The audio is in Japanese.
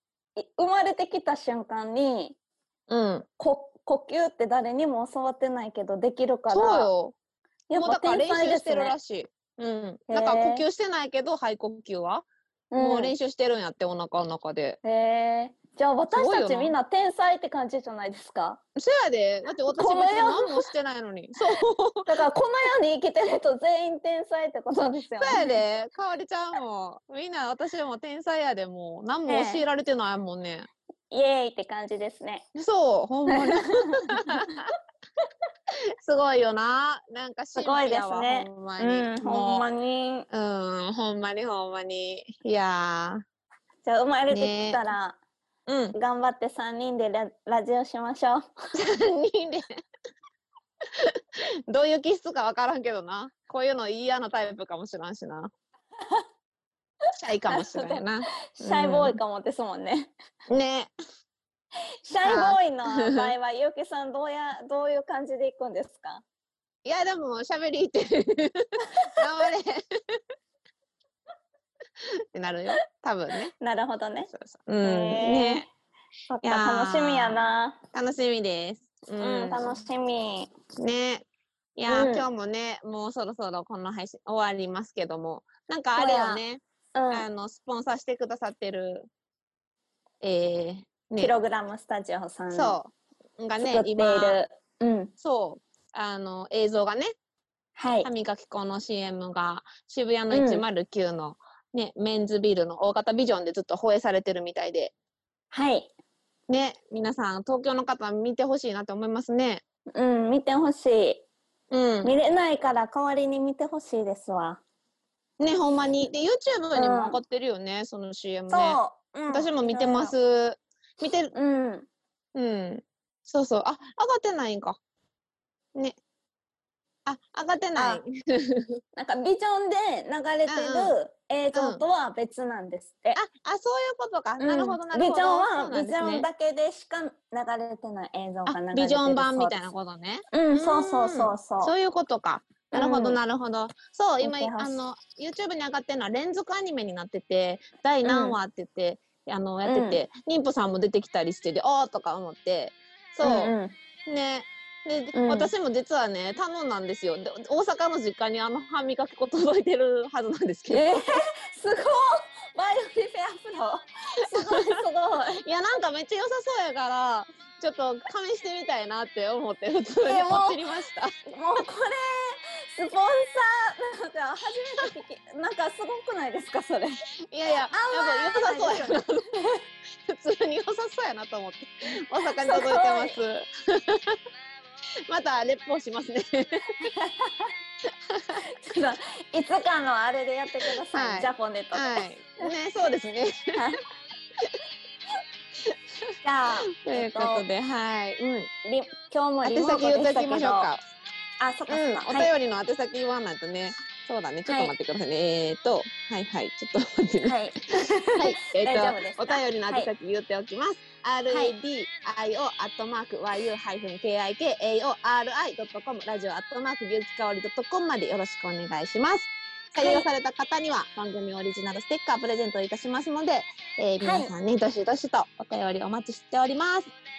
い生まれてきた瞬間に。うん。こ呼吸って誰にも教わってないけどできるからそうよ。やっもうだかぱら天練才習でしすてるらね。しい。うん。へーだから呼吸してないけど肺呼吸は、もう練習習してるんやってお腹の中で。えー、じゃあす私ごいたよちなみんな天才って感じじゃないですかせやで。だって私こ別の世に何もしてない のに。そう。だからこの世に生きてると全員天才ってことですよそうやね。で。かおりちゃんも。みんな私も天才やでもう。何も教えられてないもんね。イエーイって感じですね。そう、ほんま に。すごいよな。なんかすごいです神秘やわねほんまうに。ん、ほんまに。に。うん、ほんまにほんまに。いやじゃあ生まれてきたらー。うん。頑張って3人でララジオしましょう。 3人で。 どういう気質かわからんけどな。こういうの嫌なタイプかもしらんしな。シャイかもしれんな。シャイボーイかもですもんね。 ね。シャイボーイの場合は、ゆうきさんどうや、どういう感じでいくんですかいや、でも、喋りいってる。頑張れ。ってなるよ。多分ね。なるほどね。そうそう。うん。へーね。そっいやか、ー楽しみやな。楽しみです。ううん、楽しみ。ね。いやー、うん今日もね、もうそろそろこの配信終わりますけども、なんかあれよね、うあん、の、スポンサーしてくださってる、えー、キね、ログラムスタジオさんのそう、が作ねっ、てい今、る。うん、そう、あの、映像がね、はい歯。磨き粉の CM が渋谷の109の、ね、メンズビルの大型ビジョンでずっと放映されてるみたいで、はい。ね、皆さん、東京の方見てほしいなって思いますね。うん、見てほしい。うん。見れないから代わりに見てほしいですわ。ね、ほんまに。で、YouTube にうんも上がってるよね、その CM ね。そう。うん私も見てま。す。見てる、うん。うん。そうそう。あ、上がってないんか。ね。あ、上がってない。あなんかビジョンで流れてうんる映像とは別なんですって。あ、あ、そういうことか。うんなるほど、なるビほど。ジョンそうなはビんでジすョンねだけでしか流れてない映像が流れてあビるジョン版そうみでたすいなことね。うん、そうそうそうそう。そういうことか。なるほど、うんなるほど。そう、今、見てほしいあの、YouTube に上がってるのは連続アニメになってて、第何話って言って、あの、やってて、妊婦さんも出てきたりしてて、あーとか思って、そう、んんね。で、うん私も実はね、頼んだんですよ。で大阪の実家にあの歯磨き粉届いてるはずなんですけど。えー、すごいバイオリフェアプロすごいすごい。いやなんかめっちゃ良さそうやからちょっと試してみたいなって思って普通にえもう走りました。もうこれ、スポンサー、なんか初めて聞き、なんかすごくないですか、それ。 いやいややっぱ良さそうやな 普通に良さそうやなと思って大阪に届いて ます。またレポしま すね。ちょっといつかのあれでやってください、はいジャポネットで、はい。ねそうです ね。じゃあ、ということで、はい。うん。り今日もリ宛モート先で言しったとたけきどましょうか。あそっかそっか、うん、おはい、便りの宛先言わないとね。そうだね。ちょっと待ってくださいね。えーと、はいはい。ちょっと待ってね。はい、はい、 えっ、 大丈夫ですと、おか便りの宛先言っておきます。はい radio アットマーク yu ハイフン kikai ori ドットコムラジオアットマークゆうきかおりドットコムまでよろしくお願いします。はい採用された方には番組オリジナルステッカープレゼントいたしますので、えー、はい皆さんね、どしどしとお便りお待ちしております。